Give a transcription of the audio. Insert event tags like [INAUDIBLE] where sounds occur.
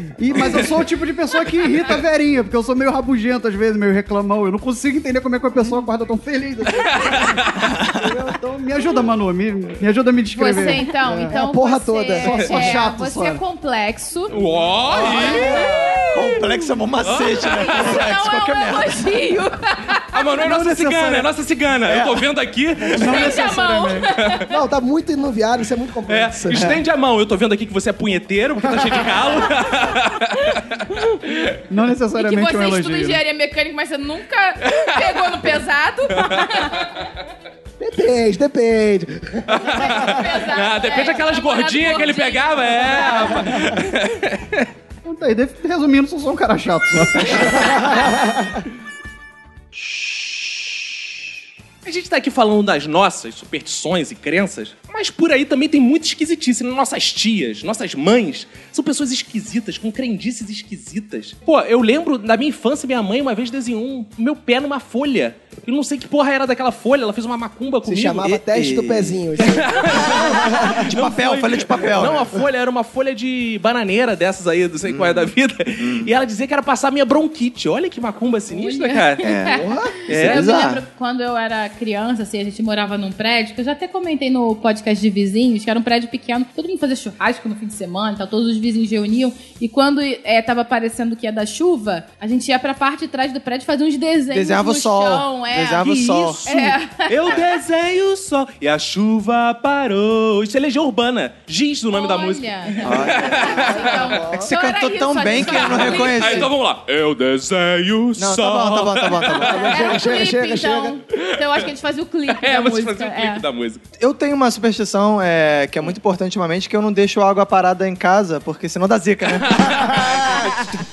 E, mas eu sou o tipo de pessoa que irrita a verinha, porque eu sou meio rabugento às vezes, meio reclamão. Eu não consigo entender como é que uma pessoa acorda tão feliz. [LAUGHS] Entendeu? então me ajuda, Manu, me, me ajuda a me descrever. Você então, então É. a porra você, toda. Só- só é, chato, você só. é complexo. Isso Uó! Complexo é um macete, né? Complexo, não qualquer é um merda. elogio. A Manu é nossa cigana, é nossa cigana. Eu tô [LAUGHS] vendo aqui. Estende a mão. Não, tá muito inuviado, isso é muito É, complexo. estende a mão. Eu tô vendo aqui que você é punheteiro, porque tá cheio de calo. [LAUGHS] Não E que necessariamente você um elogio. estuda engenharia mecânica, mas você nunca pegou no [LAUGHS] pesado. Depende, depende. pesado é, tá Ah, depende daquelas gordinhas que ele pegava. É, rapaz. Então, tá aí, def- resumindo, sou só um cara chato só. A gente tá aqui falando das nossas superstições e crenças, mas por aí também tem muita esquisitice. né? Nossas tias, nossas mães, são pessoas esquisitas, com crendices esquisitas. Pô, eu lembro da minha infância, minha mãe uma vez desenhou um- meu pé numa folha. Eu não sei que porra era daquela folha, ela fez uma macumba Se comigo. chamava E- teste do e- [LAUGHS] pezinho. isso. De papel, falha de papel. Não, né? a folha era uma folha de bananeira dessas aí, não sei qual Hum. é da vida. E ela dizia que era passar minha bronquite. Olha que macumba sinistra, cara. Eu É, me bizarro. lembro quando eu era criança, assim, a gente morava num prédio, que eu já até comentei no podcast de vizinhos, que era um prédio pequeno, que todo mundo fazia churrasco no fim de semana, então todos os vizinhos reuniam. E quando é, tava parecendo que ia dar chuva, a gente ia pra parte de trás do prédio fazer uns desenhos. Desenhava o no sol. Chão, é. Desenhava o Que sol. isso? Eu desenho só e a chuva parou. Isso é Legião Urbana. Giz o nome da Olha. música. Então, É que você então era cantou isso, tão olha bem só. que eu não reconheci. Aí, então vamos lá. Eu desenho É Não, tá só. bom, tá bom, tá bom, tá bom. Era um Chega, clipe, chega, então. Então eu acho que a gente fazia o clipe É, da você música. fazia o é. clipe da música. [LAUGHS] Eu tenho uma superstição é, que é muito importante ultimamente, que eu não deixo água parada em casa, porque senão dá zica, né?